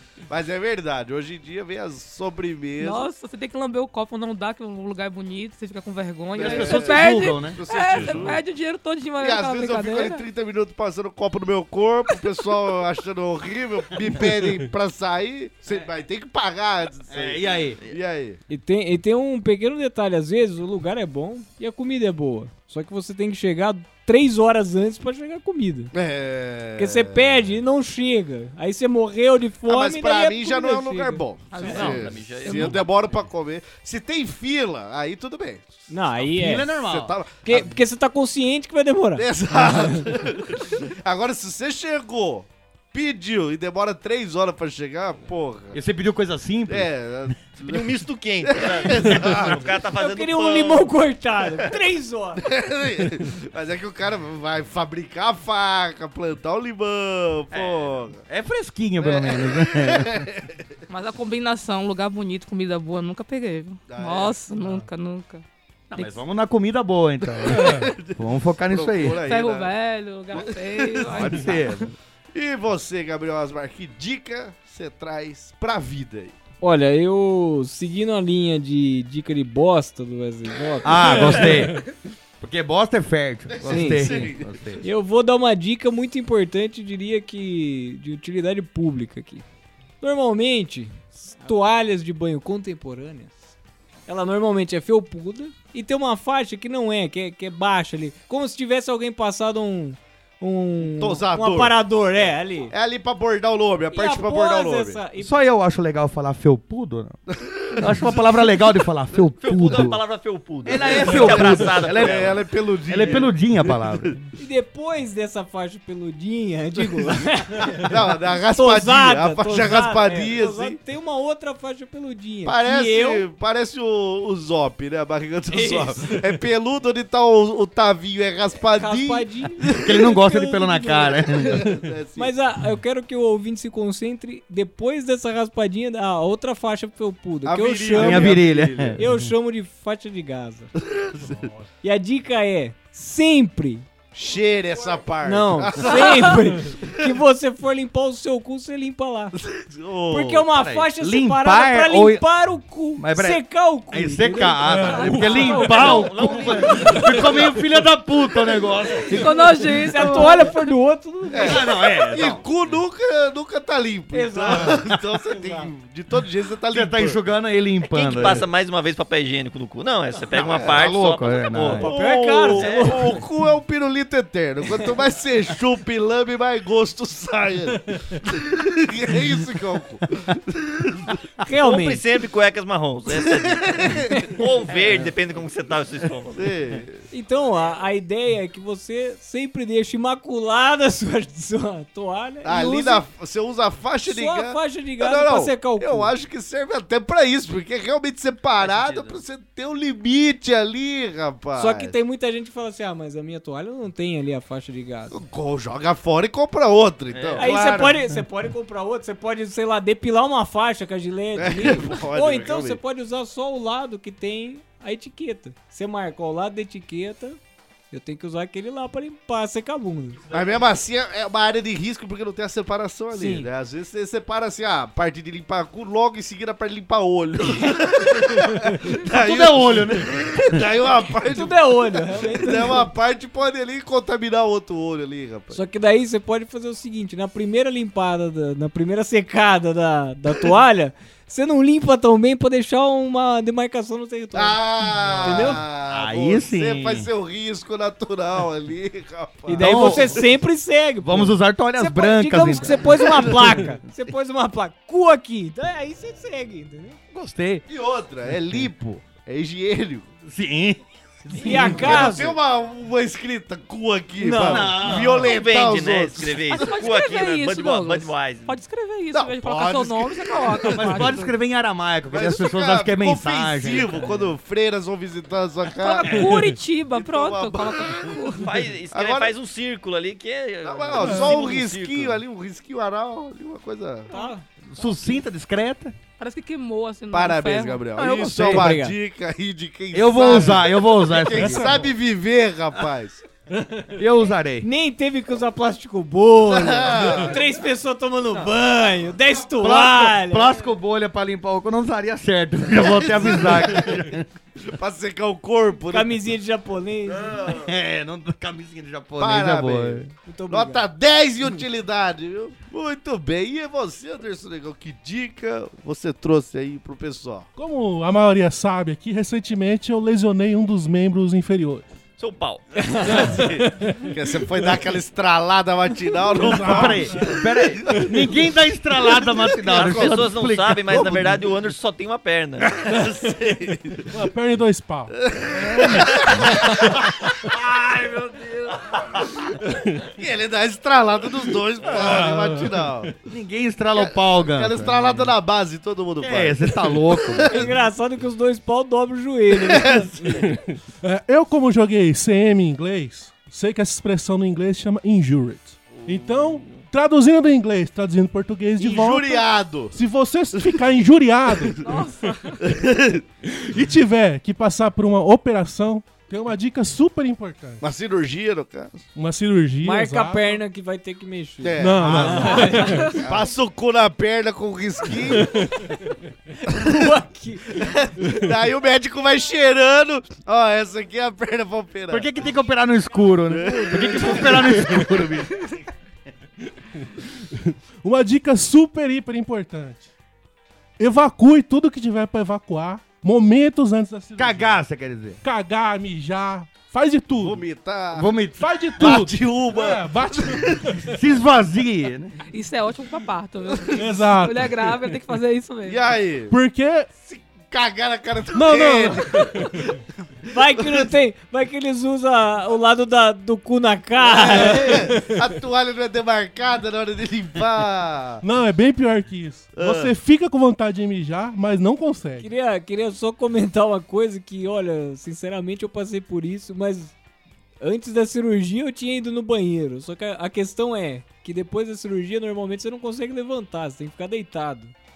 Mas é verdade, hoje em dia vem as sobremesas. Nossa, você tem que lamber o copo, não dá, que o lugar é bonito, você fica com vergonha. As aí pessoas você perde. né? Você É, te você julga. perde o dinheiro todinho E às naquela vezes eu fico ali brincadeira. 30 minutos passando copo no meu corpo, o pessoal achando horrível, me pedem pra sair, você vai ter que pagar antes de É, sair. e aí? E aí? E tem, e tem um pequeno detalhe, às vezes o lugar é bom e a comida é boa. Só que você tem que chegar três horas antes pra chegar a comida. É... Porque você pede e não chega. Aí você morreu de fome. Ah, mas e daí pra a mim já não comida é um lugar chega. bom. Ah, Se- não, se- pra mim já é se eu demoro pra comer. Se tem fila, aí tudo bem. Não, aí é. Fila é normal. Você tá... Porque, porque você tá consciente que vai demorar. Exato. Agora, se você chegou, pediu e demora três horas pra chegar, porra. E você pediu coisa simples? É, Pediu um misto quente. sabe? o cara tá fazendo Eu queria pão. um limão cortado. Três horas. Mas é que o cara vai fabricar a faca, plantar o limão, porra. É fresquinha, pelo menos, né? Mas a combinação, lugar bonito, comida boa, eu nunca peguei. viu? Ah, é? Nossa, nunca, nunca. Não, mas vamos na comida boa, então. Vamos focar nisso aí. Procura Ferro né? velho, lugar feio. ai, Pode ser. E você, Gabriel Asmar, que dica você traz pra vida aí? Olha, eu seguindo a linha de dica de bosta do Wesley Zop, Ah, gostei. Porque bosta é fértil. Gostei. sim. Gostei. eu vou dar uma dica muito importante, diria que de utilidade pública aqui. Normalmente, as toalhas de banho contemporâneas, ela normalmente é felpuda e tem uma faixa que não é, que é, que é baixa ali, como se tivesse alguém passado um um, um Tosador. aparador, é ali. É ali pra bordar o lobo, a E parte pra bordar o após lobo. essa- e Só eu acho legal falar felpudo, não? Eu acho uma palavra legal de falar, felpudo. Felpudo é a palavra felpudo. Ela é felpudo. Abraçada. Ela é, ela é peludinha. ela é peludinha a palavra. E depois dessa faixa peludinha, digo, Não, da raspadinha. tosada, a faixa tosada, raspadinha, é, tosada. assim. Tem uma outra faixa peludinha. Parece, que eu, parece o, o Zop, né? A barriga do Isso. Zop. É peludo onde tá o, o tavinho, é raspadinho. raspadinho. Porque ele não gosta de pelo na cara. É assim. Mas a- eu quero que o ouvinte se concentre depois dessa raspadinha da outra faixa felpuda, A que eu virilha. chamo, Minha virilha. eu chamo de faixa de Gaza. e a dica é sempre, Cheira essa parte. não, sempre que você for limpar o seu cu, você limpa lá. Ô, Oh, Porque é uma peraí. faixa Limpar separada pra ou- limpar o cu, Mas peraí. secar o cu. Aí entendeu? seca a água, tá. É porque limpar o cu. Ficou meio filha da puta o negócio. Ficou nojento. Se a toalha for do outro, não- Ah, não, é. E não. cu nunca, nunca tá limpo. Exato. Então, então você tem. De todo jeito você tá Você limpo. tá enxugando aí limpando. Quem que passa mais uma vez papel higiênico no cu? Não, é, você pega uma é, parte tá louco, só, mas é, acabou. não, é. papel é caro, você é louco. O, o cu é um pirulito eterno. Quanto mais você chupa e lame, mais gosto sai. é isso que é o cu. Compre Realmente. sempre cuecas marrons. essa é a dica. Ou verde, depende de como você tá o seu estômago. Você- Então, a, a ideia é que você sempre deixa imaculada a sua, sua toalha. e Ali usa na, você usa a faixa de só a gás. faixa de Não, gado não, pra não. secar o cu. Eu acho que serve até pra isso, porque é realmente separado pra você ter um limite ali, rapaz. Só que tem muita gente que fala assim, ah, mas a minha toalha não tem ali a faixa de gado. Gol, joga fora e compra outra, então. É, Aí você Claro. pode, você pode comprar outra, você pode, sei lá, depilar uma faixa com a gilete. ali. É, pode, Ou então realmente. você pode usar só o lado que tem a etiqueta. Você marca ó, o lado da etiqueta, eu tenho que usar aquele lá pra limpar, secar a bunda. Mas mesmo assim é uma área de risco porque não tem a separação ali, Sim. né? Às vezes você separa assim, ah, a parte de limpar cu, logo em seguida a parte de limpar olho. daí, Tudo é olho, né? Daí uma parte. Tudo é olho, realmente. Daí uma parte pode ali contaminar outro olho ali, rapaz. Só que daí você pode fazer o seguinte: na primeira limpada, da- na primeira secada da, da toalha, você não limpa tão bem pra deixar uma demarcação no território. Ah, Entendeu? você Aí sim. faz seu risco natural ali, rapaz. e daí então- você sempre segue. pô. Vamos usar toalhas Você pô- brancas. Digamos que você então. pôs uma placa. Você pôs uma placa. Cu aqui. Então, aí você segue, entendeu? Gostei. E outra, é limpo, é higiênico. Sim. E acaso. um Tem uma, uma escrita cu aqui, Não, pra Não, Violentar vende, os né? outros. Escrever Mas isso. você pode Cu aqui, escrever né? isso, Bud- Douglas. Budweiser. Pode escrever isso, Não, ao invés de colocar pode seu escrever. nome, você coloca. Mas pode escrever em aramaico, porque Mas as isso pessoas fica acham que é mensagem. ofensivo quando freiras vão visitar a sua casa. Coloca Curitiba, Toma pronto. banho. Coloca Faz, escreve- Agora- faz um círculo ali que é. Não, mas, ó, só um risquinho ali, um risquinho anal ali, uma coisa. Tá. Sucinta, discreta. Parece que queimou assim no Parabéns, ferro. Gabriel. Ah, eu Isso gostei. é uma Obrigado. dica aí de quem Eu vou sabe- usar, eu vou usar Quem essa. é sabe viver, rapaz. Eu usarei. Nem teve que usar plástico bolha. três pessoas tomando banho. Dez toalhas. Plástico, plástico bolha pra limpar o cu não usaria certo. Eu vou até avisar. aqui. pra secar o corpo, né? Camisinha de japonês. é, não, camisinha de japonês é boa. Parabéns. Muito obrigado. Nota 10 de utilidade, viu? Muito bem. E é você, Anderson Negão, que dica você trouxe aí pro pessoal? Como a maioria sabe aqui, recentemente eu lesionei um dos membros inferiores. Seu pau. Porque é? você foi dar aquela estralada matinal no Ah, peraí, peraí. Ninguém dá estralada matinal. As pessoas não sabem, mas na verdade o Anderson só tem uma perna. Uma perna e dois pau. E ele dá a estralada dos dois, pô, no matinal. Ninguém estrala o pau, Aquela Ganta. estralada na base, todo mundo É, faz. você tá louco. É engraçado que os dois pau dobram o joelho. né? É, eu, como joguei CM em inglês, sei que essa expressão no inglês chama injured. Então, traduzindo do inglês, traduzindo em português de volta. Injuriado. Se você ficar injuriado e tiver que passar por uma operação, tem uma dica super importante. Uma cirurgia, no caso. Uma cirurgia. Marca a exato. perna que vai ter que mexer. É, Não, não. Passa o cu na perna com risquinho. Pô, aqui. daí o médico vai cheirando. Ó, essa aqui é a perna pra operar. Por que, que tem que operar no escuro, né? Por que, que tem que operar no escuro, bicho? Uma dica super, hiper importante. Evacue tudo que tiver pra evacuar momentos antes da cirurgia. Cagar, você quer dizer. Cagar, mijar. Faz de tudo. Vomitar. Vomit. Faz de tudo. Bate uma. É, bate um, Se esvazie, né? Isso é ótimo pra parto, viu? Exato. Mulher grávida tem que fazer isso E mesmo. aí? Porque. Cagar na cara do Não, dele. não. Vai que não tem. Vai que eles usam o lado da, do cu na cara. É, A toalha não é demarcada na hora de limpar. Não, é bem pior que isso. Ah. Você fica com vontade de mijar, mas não consegue. Queria, queria só comentar uma coisa que, olha, sinceramente eu passei por isso, mas antes da cirurgia eu tinha ido no banheiro. Só que a, a questão é que depois da cirurgia normalmente você não consegue levantar, você tem que ficar deitado.